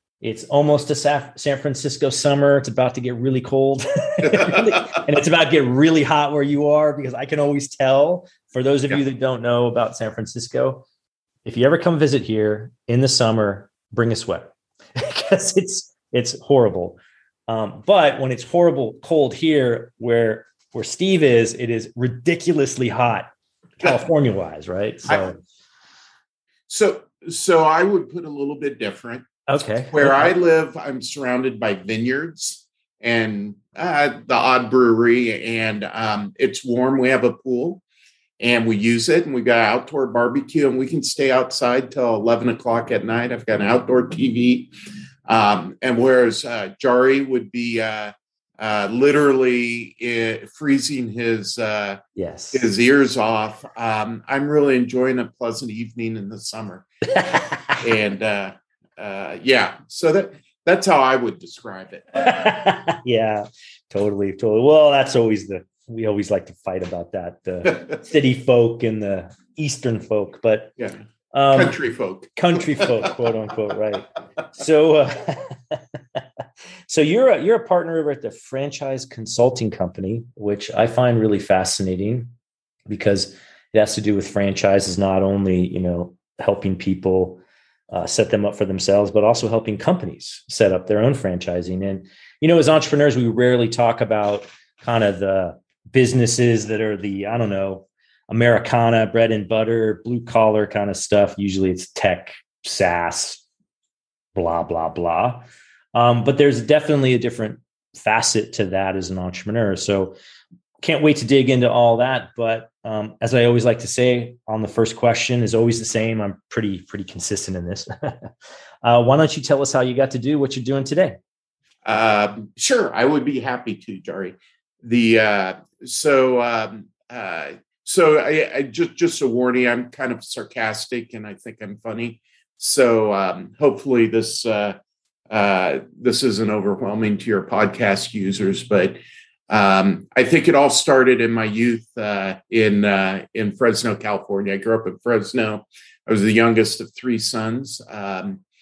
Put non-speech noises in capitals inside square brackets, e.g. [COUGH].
It's almost a San Francisco summer. It's about to get really cold. [LAUGHS] and it's about to get really hot where you are because I can always tell for those of yeah. you that don't know about San Francisco, if you ever come visit here in the summer, bring a sweater because [LAUGHS] it's it's horrible. Um, but when it's horrible cold here, where where Steve is, it is ridiculously hot, California wise, right? So, I, so so I would put a little bit different. Okay. Where okay. I live, I'm surrounded by vineyards and uh, the odd brewery, and um, it's warm. We have a pool and we use it, and we got outdoor barbecue, and we can stay outside till 11 o'clock at night. I've got an outdoor TV. Um, and whereas uh, Jari would be uh, uh, literally uh, freezing his uh, yes his ears off, um, I'm really enjoying a pleasant evening in the summer. [LAUGHS] and uh, uh, yeah, so that that's how I would describe it. [LAUGHS] yeah, totally, totally. Well, that's always the we always like to fight about that the [LAUGHS] city folk and the eastern folk, but yeah. Um, country folk, country folk, [LAUGHS] quote unquote, right? So, uh, So you're a, you're a partner over at the Franchise Consulting Company, which I find really fascinating because it has to do with franchises, not only you know helping people uh, set them up for themselves, but also helping companies set up their own franchising. And you know, as entrepreneurs, we rarely talk about kind of the businesses that are the I don't know Americana, bread and butter, blue collar kind of stuff. Usually, it's tech, SaaS, blah blah blah. Um, but there's definitely a different facet to that as an entrepreneur. So can't wait to dig into all that. But um, as I always like to say on the first question is always the same. I'm pretty, pretty consistent in this. [LAUGHS] uh, why don't you tell us how you got to do what you're doing today? Um, sure. I would be happy to, Jari. The, uh, so, um, uh, so I, I, just, just a warning, I'm kind of sarcastic and I think I'm funny. So, um, hopefully this, uh, uh, this isn't overwhelming to your podcast users, but um, I think it all started in my youth uh, in uh, in Fresno, California. I grew up in Fresno. I was the youngest of three sons, um,